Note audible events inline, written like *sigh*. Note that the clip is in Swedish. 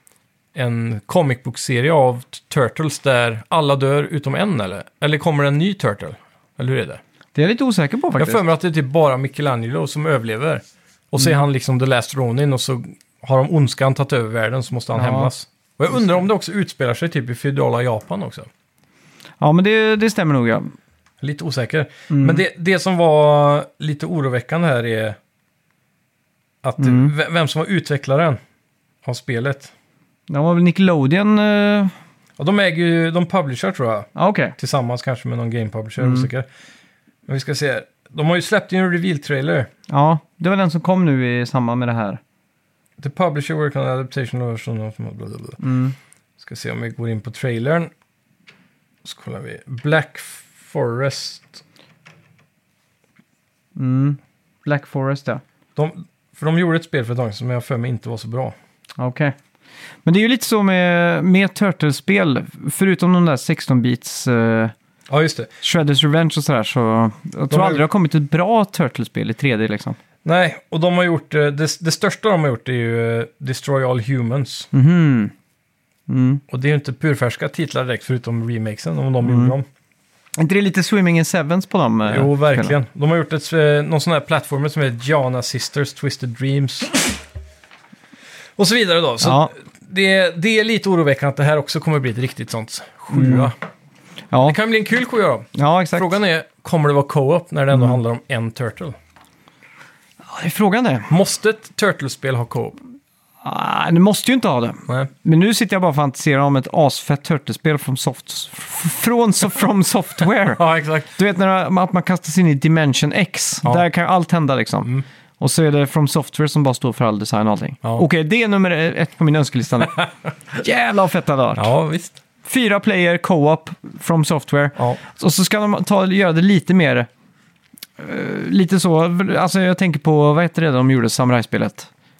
en comic book-serie av t- Turtles där alla dör utom en eller? Eller kommer det en ny Turtle? Eller hur är det? Det är jag lite osäker på Jag faktiskt. Mm. för mig att det är typ bara Michelangelo som överlever. Och så är han liksom The Last Ronin och så har de ondskan tagit över världen så måste han Ja. hämnas. Och jag undrar om det också utspelar sig typ i feodala Japan också. Ja, men det, det stämmer nog ja. Lite osäker. Mm. Men det, det som var lite oroväckande här är att Mm. v- vem som var utvecklaren av spelet. Det var väl Nickelodeon... eh, Ja, de äger ju, de publishar tror jag. Ja, okej. Tillsammans kanske med någon game publisher, Mm. osäker. Men vi ska se. här. De har ju släppt en reveal-trailer. Ja, det var den som kom nu i samband med det här. The publisher work on adaptation version of... Blablabla. Mm. Ska se om vi går in på trailern. Så kollar vi. Black Forest. Mm. Black Forest ja. De, för de gjorde ett spel för ett tag sedan som jag för mig inte var så bra. Okej. Men det är ju lite så med, med Turtles-spel, förutom de där 16-bits eh, Ja, just det. Shredders Revenge och sådär, så jag tror har- aldrig det har kommit ett bra Turtles-spel i 3D liksom. Nej, och de har gjort... eh, Det, det största de har gjort är ju eh, Destroy All Humans. Mhm. Mm. Och det är ju inte purfärska titlar direkt, förutom remakesen, om de gjorde dem. Är inte det lite Swimming in Sevens på dem? eh, Jo, spelen? verkligen. De har gjort ett, eh, någon sån här plattform som heter Gianna Sisters Twisted Dreams. Och så vidare då. Så Ja. det, det är lite oroväckande att det här också kommer bli ett riktigt sånt sjua. Ja. Det kan bli en kul sjua då. ja, exakt. Frågan är, kommer det vara co-op när det ändå handlar om en Turtle? Ja, det är frågan det. Måste ett Turtle-spel ha co-op? Ah, det måste ju inte ha det. Nej. Men nu sitter jag bara och fantiserar om ett asfett turtlespel från, soft, från so- from *laughs* Software. Ja, exakt. Du vet när man, att man kastas in i Dimension X. Ja. Mm. Där kan ju allt hända liksom. Och så är det From Software som bara står för all design och allting. Ja. Okej, det är nummer ett på min önskelista *laughs* nu. Jävlar vad fett det hade varit. Ja, visst. Fyra player, co-op, From Software. Ja. Och så ska de ta, göra det lite mer... eh, lite så, alltså jag tänker på, vad heter det de gjorde, samurajspelet?